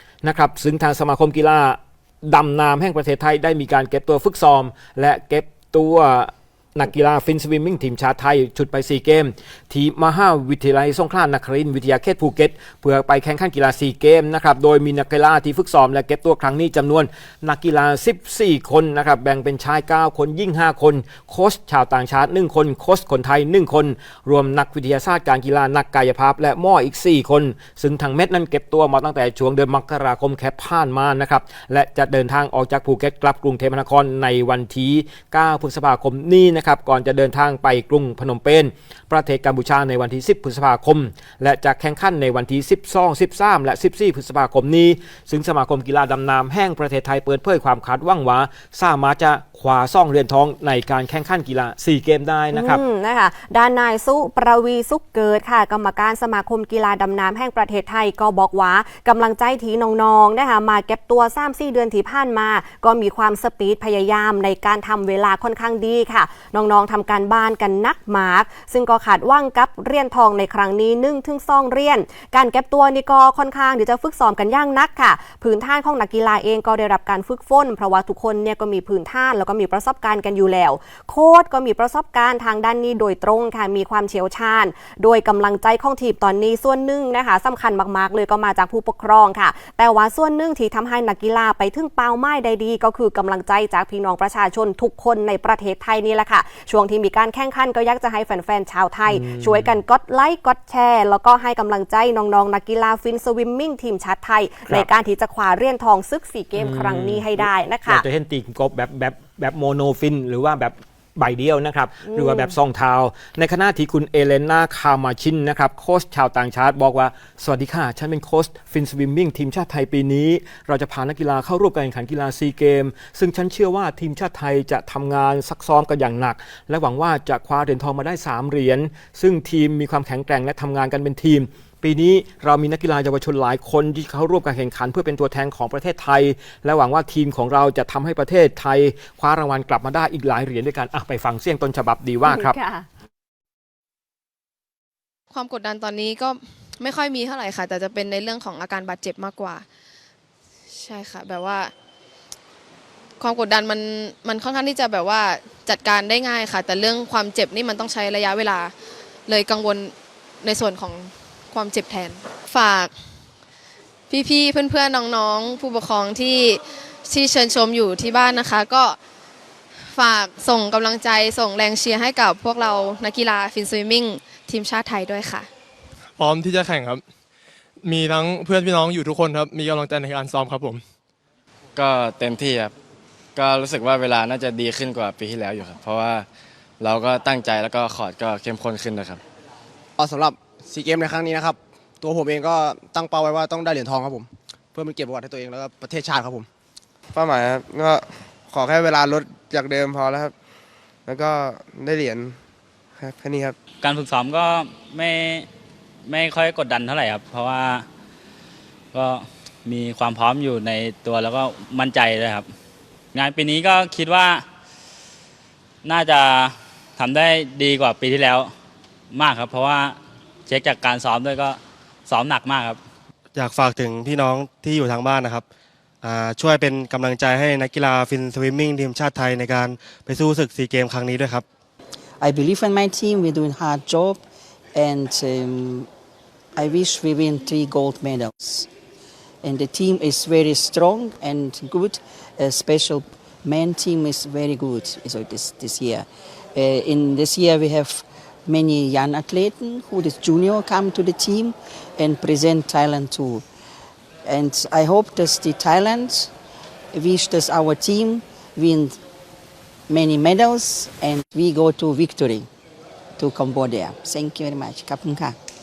นะครับซึ่งทางสมาคมกีฬาดำน้ำแห่งประเทศไทยได้มีการเก็บตัวฝึกซ้อม และเก็บตัว นักกีฬาฟินสวิมมิ่งทีมชาติไทย ชุดไปซีเกม ทีมหาวิทยาลัยสงขลานครินทร์วิทยาเขตภูเก็ต เพื่อไปแข่งขันกีฬาซีเกมนะครับโดยมีนักกีฬาที่ฝึกซ้อมและเก็บตัวครั้งนี้จำนวน นักกีฬา 14 คนนะครับแบ่งเป็นชาย 9 คนยิ่ง 5 คน โค้ชชาวต่างชาติ 1 คน โค้ชคนไทย 1 คน รวมนักวิทยาศาสตร์การกีฬานักกายภาพ และหม้ออีก 4 คน ซึ่งทางเม็ดนั้นเก็บตัวมาตั้งแต่ช่วงเดือนมกราคมแค่ผ่านมานะครับและจะเดินทางออกจากภูเก็ตกลับกรุงเทพมหานครในวันที่ 9 พฤษภาคมนี้นะครับก่อนจะเดินทางไปกรุงพนมเปญประเทศกัมพูชาในวันที่ 10 พฤษภาคม และจะแข่งขันในวันที่ 12 13 และ 14 พฤษภาคมนี้ ซึ่งสมาคมกีฬาดำน้ำแห่งประเทศไทยเปิดเผยความคาดหวังว่าสามารถจะคว้าซ่องเหรียญทองในการแข่งขันกีฬาซีเกมได้นะครับนะคะด้านนายสุประวีสุเกิดค่ะ กรรมการสมาคมกีฬาดำน้ำแห่งประเทศไทยก็บอกว่ากำลังใจทีน้องๆนะคะมาเก็บตัว3 4เดือนที่ผ่านมา ก็มีความสปีดพยายามในการทำเวลาค่อนข้างดีค่ะน้องๆทำการบ้านกันนักหมากซึ่งก็ขาดว่างกับเรียญทองในครั้งนี้1นถึงสองเรียญการเก็บตัวนี่ก็ค่อนข้างเดี๋ยวจะฝึกซ้อมกันย่างนักค่ะ พื้นฐานของนักกีฬาเองก็ได้รับการฝึกฝนเพราะว่าทุกคนเนี่ยก็มีพื้นฐานแล้วก็มีประสบการณ์กันอยู่แล้ว โค้ชก็มีประสบการณ์ทางด้านนี้โดยตรงค่ะมีความเชี่ยวชาญ โดยกำลังใจของทีมตอนนี้ส่วนหนึ่งนะคะสำคัญมากๆ เลยก็มาจากผู้ปกครองค่ะ แต่ว่าส่วนหนึ่งที่ทำให้นักกีฬาไปถึงเป้าหมายได้ดี ก็คือกำลังใจจากพี่น้องประชาชนทุกคนในประเทศไทยนี่แหละค่ะช่วงที่มีการแข่งขันก็อยากจะให้แฟนๆชาวไทย ช่วยกันกดไลค์กดแชร์ แล้วก็ให้กำลังใจน้องๆนักกีฬาฟินสวิมมิ่งทีมชาติไทย ในการที่จะคว้าเหรียญทองซึกสีเกมครั้งนี้ให้ได้นะคะเราจะเห็นตีนกบแบบแบบแบบโมโนฟิน หรือว่าแบบ ใบเดียวนะครับ หรือว่าแบบซองเท้าในขณะที่คุณเอเลนาคามาชินนะครับโค้ชชาวต่างชาติบอกว่า สวัสดีค่ะ ฉันเป็นโค้ชฟินสวิมมิ่งทีมชาติไทยปีนี้ เราจะพานักกีฬาเข้าร่วมการแข่งขันกีฬาซีเกม ซึ่งฉันเชื่อว่าทีมชาติไทยจะทำงานซักซ้อมกันอย่างหนัก และหวังว่าจะคว้าเหรียญทองมาได้ 3 เหรียญซึ่งทีมมีความแข็งแกร่งและทำงานกันเป็นทีม ปีนี้เรามีนักกีฬาเยาวชนหลายคนที่เขาร่วมการแข่งขัน เพื่อเป็นตัวแทนของประเทศไทย และหวังว่าทีมของเราจะทำให้ประเทศไทย คว้ารางวัลกลับมาได้อีกหลายเหรียญด้วยกันอะไปฟังเสียงต้นฉบับดีว่าครับ ความกดดันตอนนี้ก็ไม่ค่อยมีเท่าไหร่ค่ะ แต่จะเป็นในเรื่องของอาการบาดเจ็บมากกว่า ใช่ค่ะ แบบว่า ความกดดันมันมันค่อนข้างที่จะแบบว่าจัดการได้ง่ายค่ะ แต่เรื่องความเจ็บนี่มันต้องใช้ระยะเวลา เลยกังวลในส่วนของ ความเจ็บแทน ฝากพี่ๆเพื่อนๆน้องๆ ผู้ปกครองที่ที่เชิญชมอยู่ที่บ้านนะคะ ก็ฝากส่งกำลังใจส่งแรงเชียร์ให้กับพวกเรานักกีฬาฟินสวิมมิ่งทีมชาติไทยด้วยค่ะ พร้อมที่จะแข่งครับ มีทั้งเพื่อนพี่น้องอยู่ทุกคนครับ มีกำลังใจในการซ้อมครับผม ก็เต็มที่ครับ ก็รู้สึกว่าเวลาน่าจะดีขึ้นกว่าปีที่แล้วอยู่ครับ เพราะว่าเราก็ตั้งใจแล้วก็คอร์ดก็เข้มข้นขึ้นนะครับ ก็สำหรับ ซีเกมในครั้งนี้นะครับ ตัวผมเองก็ตั้งเป้าไว้ว่าต้องได้เหรียญทองครับผม เพื่อเป็นเกียรติประวัติให้ตัวเองแล้วก็ประเทศชาติครับผมเป้าหมายครับก็ขอแค่เวลาลดจากเดิมพอแล้วครับ แล้วก็ได้เหรียญครับแค่นี้ครับ การฝึกซ้อมก็ไม่ไม่ค่อยกดดันเท่าไหร่ครับ เพราะว่าก็มีความพร้อมอยู่ในตัวแล้วก็มั่นใจเลยครับ งานปีนี้ก็คิดว่า น่าจะทำได้ดีกว่าปีที่แล้วมากครับ เพราะว่า เช็คจากการซ้อมด้วยก็ซ้อมหนักมากครับ อยากฝากถึงพี่น้องที่อยู่ทางบ้านนะครับอ่าช่วยเป็นกำลังใจให้นักกีฬาฟินสวิมมิ่งทีมชาติไทยในการไปสู้ศึกซีเกมครั้งนี้ด้วยครับ I believe in my team. We're doing hard job, and um, I wish we win three gold medals. And the team is very strong and good. A special men team is very good so this this year. Uh, in this year we have many young athletes who is junior come to the team and present Thailand too. And I hope that the Thailand wish that our team win many medals and we go to victory to Cambodia. Thank you very much. Kapunka.